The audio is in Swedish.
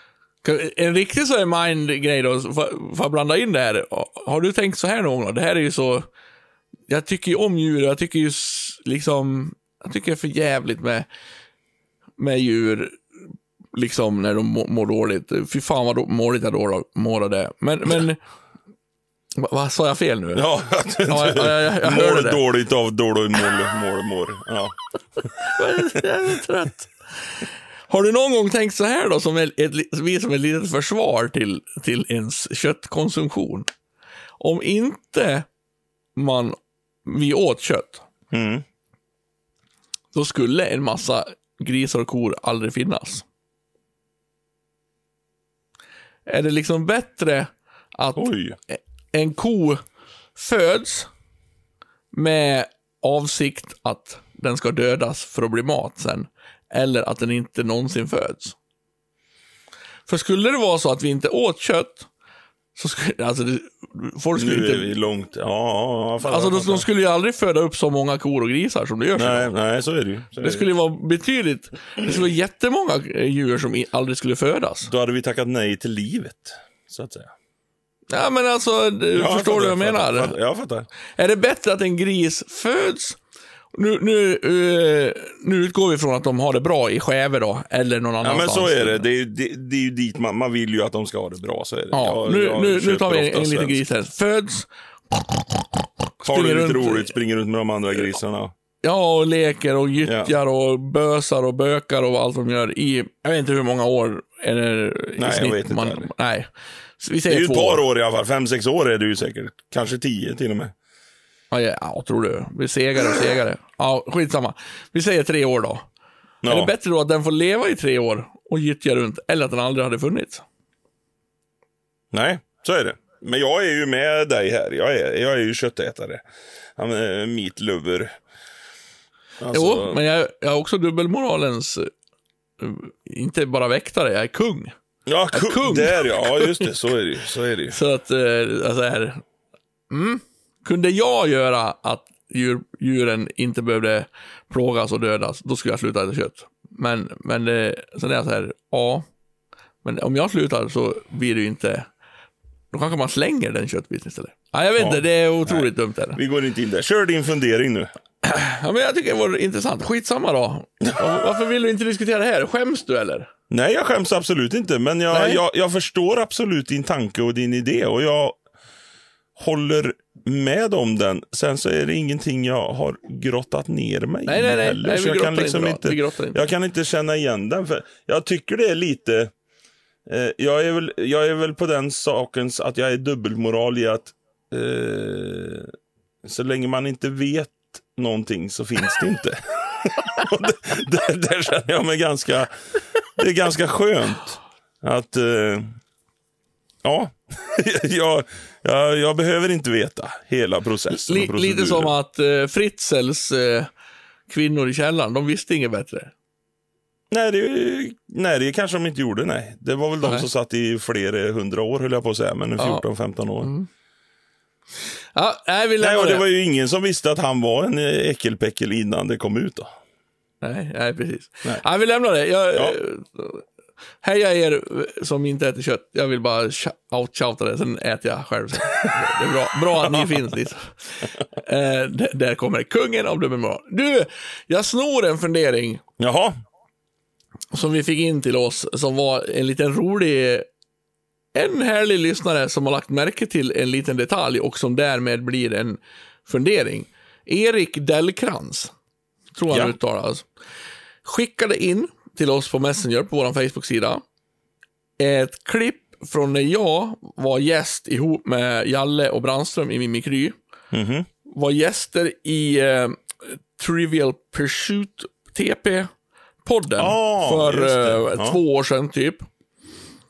En riktig så mind-grej då, får får jag blanda in det här? Har du tänkt så här någon gång? Det här är ju så... Jag tycker ju om djur jag tycker ju liksom... Jag tycker det är för jävligt med med djur, liksom när de må- mår dåligt. Fy fan vad då- dåligt jag då mår av det. Men, men va- vad sa jag fel nu? Ja, Ja, jag- jag- jag hörde mår det. dåligt av dålig mål, mår. Ja. Jag är trött. Har du någon gång tänkt så här då, som ett, ett, vi som ett litet försvar till, till ens köttkonsumtion? Om inte man, vi åt kött, Mm. då skulle en massa grisar och kor aldrig finnas. Är det liksom bättre att Oj. En ko föds med avsikt att den ska dödas för att bli mat sen, eller att den inte någonsin föds. För skulle det vara så att vi inte åt kött, så skulle, alltså det, folk skulle Nu är inte, vi långt. Ja, ja, fattar, alltså de, de skulle ju aldrig föda upp så många kor och grisar som det görs Nej, idag. nej, så är det ju. Så är Det skulle ju vara betydligt, det skulle vara jättemånga eh, djur som aldrig skulle födas. Då hade vi tackat nej till livet, så att säga. Ja men alltså, du Ja, förstår du vad jag menar? fattar. Jag fattar. Är det bättre att en gris föds Nu, nu, eh, nu utgår vi från att de har det bra i Skäve då, eller någon Ja, annanstans. men så är det. Det är, det, det är ju dit man, man vill ju att de ska ha det bra, så är det. Ja, Jag- nu, jag nu, nu tar vi en, en liten gris här. Föds, Har springer lite roligt, springer runt med de andra grisarna. ja, och leker och gyttjar och bösar och bökar och allt de gör i, jag vet inte hur många år eller i Nej, jag snitt vet inte man. Nej. Vi Det är säger ju två ett par år i alla fall. Fem, sex år är det ju säkert. Kanske tio till och med. Ja, ja, ja, tror du. Vi segare och segare. Ja, skitsamma. Vi säger tre år då. Är det Ja. bättre då att den får leva i tre år och gyttja runt, eller att den aldrig hade funnits? Nej, så är det. Men jag är ju med dig här. Jag är, jag är ju köttätare. Han är meat lover. Alltså, Jo, men jag, jag är också dubbelmoralens, eh, inte bara väktare, jag är kung. Ja, kung. kung. Där ja. ja, just det. Så är det ju. Så är det ju. Så att, eh, alltså här, mm, kunde jag göra att djur, djuren inte behövde plågas och dödas, då skulle jag sluta äta kött. Men, men eh, sen är jag så här, ja, men om jag slutar så blir det ju inte, då kanske man slänger den köttbiten istället. Ja, jag vet Ja. inte, det är otroligt dumt. Är det. Vi går inte in där. Kör din fundering nu. Ja, men jag tycker det var intressant. Skitsamma då. Var- Varför vill du inte diskutera det här? Skäms du eller? Nej, jag skäms absolut inte. Men jag, jag, jag förstår absolut din tanke och din idé. Och jag håller med om den. Sen så är det ingenting jag har grottat ner mig Nej, nej, nej. heller. nej Så vi jag kan liksom inte, inte, inte. jag kan inte känna igen den. För jag tycker det är lite... Eh, jag, är väl, jag är väl på den sakens att jag är dubbelmoral i att eh, så länge man inte vet någonting så finns det inte. Där, där känner jag mig ganska... Det är ganska skönt att... Eh, ja, jag, jag, jag behöver inte veta hela processen. Li, lite som att eh, Fritzels eh, kvinnor i källaren, de visste inget bättre. Nej det, nej, det kanske de inte gjorde. Nej. Det var väl de Nej. som satt i flera hundra år, höll jag på att säga. Men Ja. 14-15 år. Ja, nej, vi Nej, och det var ju ingen som visste att han var en äckelpäckel innan det kom ut. då. Nej, nej, precis. Nej. Nej. vi lämnar det. Jag, Ja. eh, Heja er som inte äter kött. Jag vill bara sh- outshouta det, sen äter jag själv. sen. Det är bra, bra att ni finns. Liksom. Eh, där kommer kungen av dubbelmoral. Du, jag snor en fundering Jaha, som vi fick in till oss, som var en liten rolig, en härlig lyssnare som har lagt märke till en liten detalj och som därmed blir en fundering. Erik Dellkrans, tror han Ja. uttalas, skickade in till oss på Messenger på vår Facebook-sida ett klipp från när jag var gäst ihop med Jalle och Brandström i Mimikry. Mhm. Var gäster i eh, Trivial Pursuit TP-podden Ah, för eh, Ja. två år sedan typ.